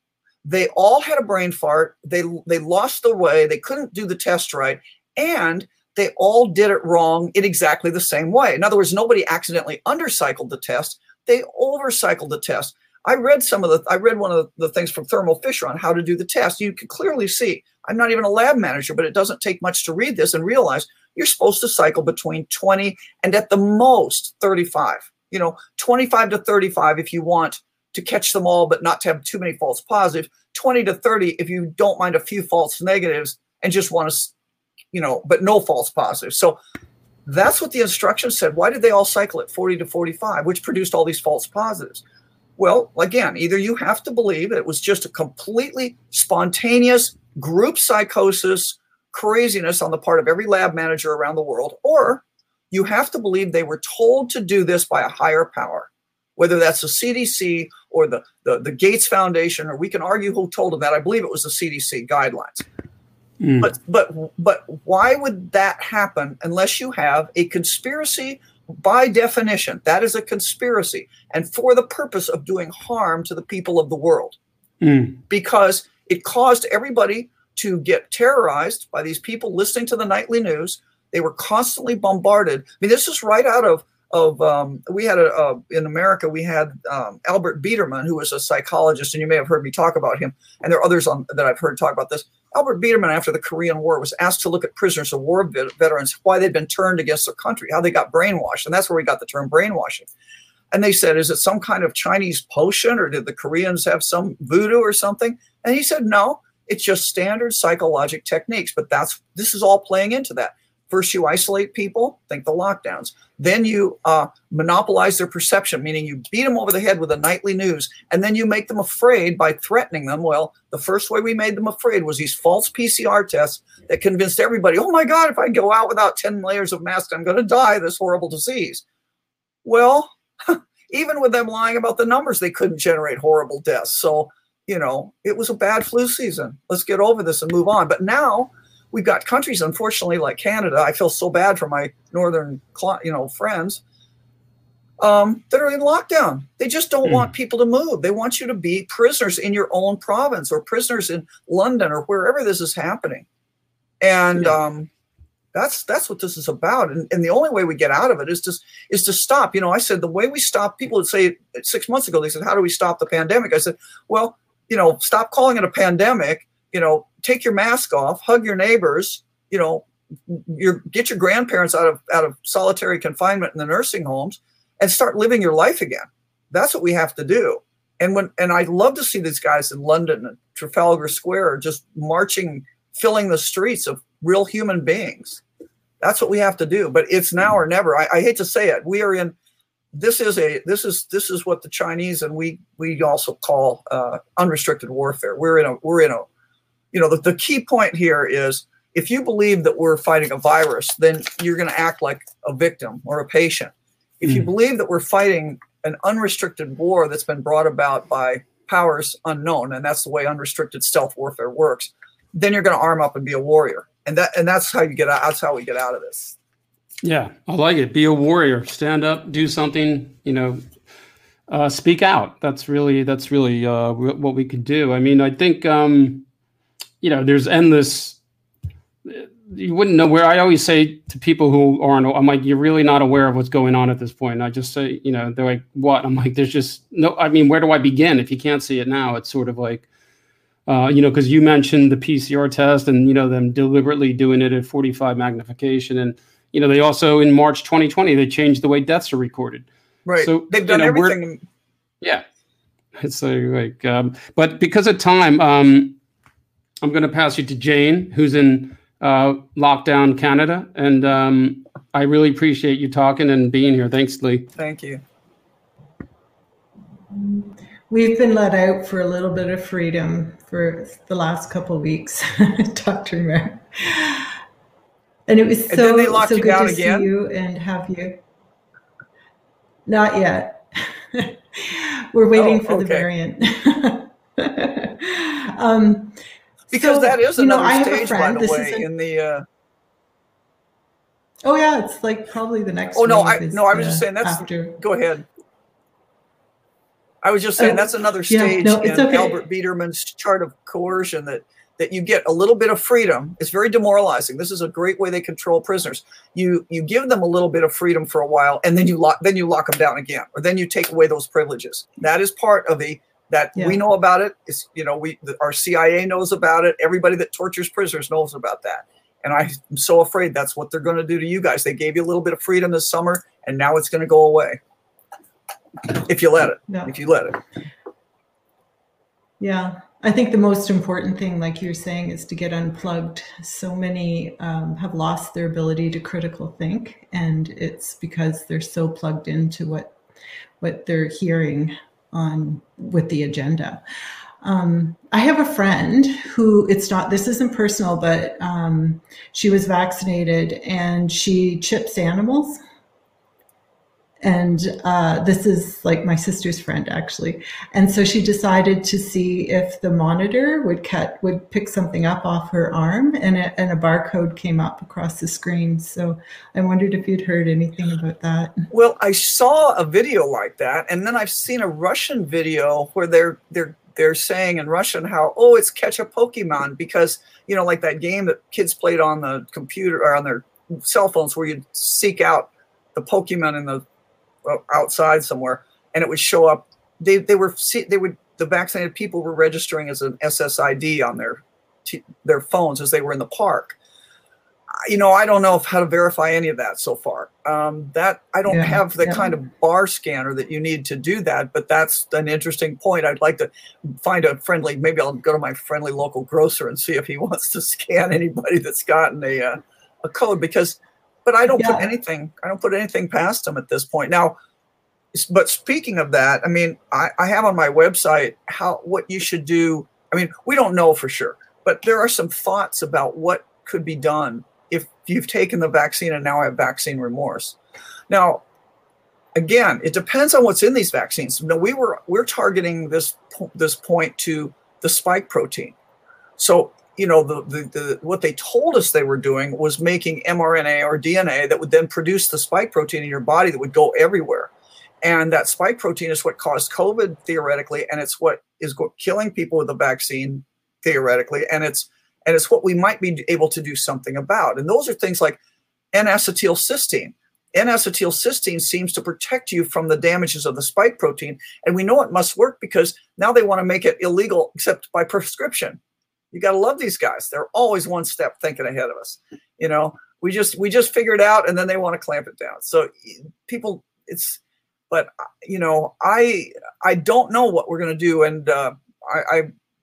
They all had a brain fart. They, they lost their way. They couldn't do the test right. And they all did it wrong in exactly the same way. In other words, nobody accidentally undercycled the test, they overcycled the test. I read some of the I read one of the, things from Thermo Fisher on how to do the test. You can clearly see I'm not even a lab manager, but it doesn't take much to read this and realize you're supposed to cycle between 20 and at the most 35. You know, 25 to 35 if you want to catch them all but not to have too many false positives, 20 to 30 if you don't mind a few false negatives and just want to you know, but no false positives. So that's what the instructions said. Why did they all cycle at 40 to 45, which produced all these false positives? Well, again, either you have to believe it was just a completely spontaneous group psychosis, craziness on the part of every lab manager around the world, or you have to believe they were told to do this by a higher power, whether that's the CDC or the, the, the Gates Foundation, or we can argue who told them that. I believe it was the CDC guidelines. Mm. But but but why would that happen unless you have a conspiracy by definition? That is a conspiracy and for the purpose of doing harm to the people of the world. Mm. Because it caused everybody to get terrorized by these people listening to the nightly news They were constantly bombarded. I mean, this is right out of of um, we had a, a, in America we had um, Albert Biderman who was a psychologist and you may have heard me talk about him and there are others on, that I've heard talk about this. Albert Biderman after the Korean War was asked to look at prisoners of war veterans why they'd been turned against their country, how they got brainwashed, and that's where we got the term brainwashing. And they said, "Is it some kind of Chinese potion, or did the Koreans have some voodoo or something?" And he said, "No, it's just standard psychologic techniques." But that's this is all playing into that. First, you isolate people, think the lockdowns. Then you uh, monopolize their perception, meaning you beat them over the head with the nightly news, and then you make them afraid by threatening them. Well, the first way we made them afraid was these false PCR tests that convinced everybody, oh my God, if I go out without 10 layers of mask, I'm going to die this horrible disease. Well, even with them lying about the numbers, they couldn't generate horrible deaths. So, you know, it was a bad flu season. Let's get over this and move on. But now, we've got countries, unfortunately, like Canada. I feel so bad for my northern, you know, friends um, that are in lockdown. They just don't mm. want people to move. They want you to be prisoners in your own province or prisoners in London or wherever this is happening. And yeah. um, that's that's what this is about. And, and the only way we get out of it is just is to stop. You know, I said the way we stop. People would say six months ago, they said, "How do we stop the pandemic?" I said, "Well, you know, stop calling it a pandemic you know, take your mask off, hug your neighbors, you know, your get your grandparents out of out of solitary confinement in the nursing homes and start living your life again. That's what we have to do. And when and I love to see these guys in London and Trafalgar Square just marching, filling the streets of real human beings. That's what we have to do. But it's now or never. I, I hate to say it. We are in this is a this is this is what the Chinese and we we also call uh, unrestricted warfare. We're in a we're in a you know, the, the key point here is if you believe that we're fighting a virus, then you're going to act like a victim or a patient. If mm. you hmm. believe that we're fighting an unrestricted war that's been brought about by powers unknown, and that's the way unrestricted stealth warfare works, then you're going to arm up and be a warrior. And that and that's how you get out. That's how we get out of this. Yeah, I like it. Be a warrior. Stand up. Do something. You know, uh, speak out. That's really that's really uh, what we can do. I mean, I think um, you know, there's endless. You wouldn't know where. I always say to people who aren't, I'm like, you're really not aware of what's going on at this point. And I just say, you know, they're like, what? I'm like, there's just no. I mean, where do I begin if you can't see it now? It's sort of like, uh, you know, because you mentioned the PCR test and you know them deliberately doing it at 45 magnification, and you know they also in March 2020 they changed the way deaths are recorded. Right. So they've done you know, everything. Yeah. It's like, like um, but because of time, um, I'm going to pass you to Jane, who's in uh, lockdown Canada. And um, I really appreciate you talking and being here. Thanks, Lee. Thank you. We've been let out for a little bit of freedom for the last couple of weeks, Dr. Mayor. And it was so, so good to again? see you and have you. Not yet. We're waiting oh, for okay. the variant. um, because so, that is another you know, stage, by the way, in the. Uh... Oh yeah, it's like probably the next. Oh no, I no, I was just saying that's. After. Go ahead. I was just saying oh, that's another stage yeah, no, in okay. Albert Biderman's chart of coercion that that you get a little bit of freedom. It's very demoralizing. This is a great way they control prisoners. You you give them a little bit of freedom for a while, and then you lock then you lock them down again, or then you take away those privileges. That is part of the that yeah. we know about it. Is you know we our CIA knows about it. Everybody that tortures prisoners knows about that. And I'm so afraid that's what they're going to do to you guys. They gave you a little bit of freedom this summer, and now it's going to go away if you let it. Yeah. If you let it. Yeah, I think the most important thing, like you're saying, is to get unplugged. So many um, have lost their ability to critical think, and it's because they're so plugged into what what they're hearing on with the agenda. Um, I have a friend who it's not this isn't personal, but um, she was vaccinated and she chips animals and uh, this is like my sister's friend actually. And so she decided to see if the monitor would cut would pick something up off her arm and a, and a barcode came up across the screen. So i wondered if you'd heard anything about that. Well i saw a video like that and then i've seen a russian video where they're they're they're saying in russian how oh it's catch a pokemon because you know like that game that kids played on the computer or on their cell phones where you'd seek out the Pokemon in the outside somewhere, and it would show up. They they were they would the vaccinated people were registering as an SSID on their their phones as they were in the park. You know, I don't know if how to verify any of that so far. Um, that I don't yeah, have the yeah. kind of bar scanner that you need to do that, but that's an interesting point. I'd like to find a friendly. Maybe I'll go to my friendly local grocer and see if he wants to scan anybody that's gotten a uh, a code because. But I don't yeah. put anything. I don't put anything past them at this point. Now, but speaking of that, I mean, I, I have on my website how what you should do. I mean, we don't know for sure but there are some thoughts about what could be done if you've taken the vaccine and now have vaccine remorse. Now, again, it depends on what's in these vaccines. Now, we were we're targeting this this point to the spike protein. So, you know, the, the, the what they told us they were doing was making mRNA or DNA that would then produce the spike protein in your body that would go everywhere. And that spike protein is what caused COVID theoretically, and it's what is killing people with the vaccine theoretically, and it's and it's what we might be able to do something about. And those are things like N-acetylcysteine. N-acetylcysteine seems to protect you from the damages of the spike protein, and we know it must work because now they want to make it illegal except by prescription. You got to love these guys; they're always one step thinking ahead of us. You know, we just we just figure it out, and then they want to clamp it down. So people, it's but you know, I I don't know what we're going to do, and uh, I, I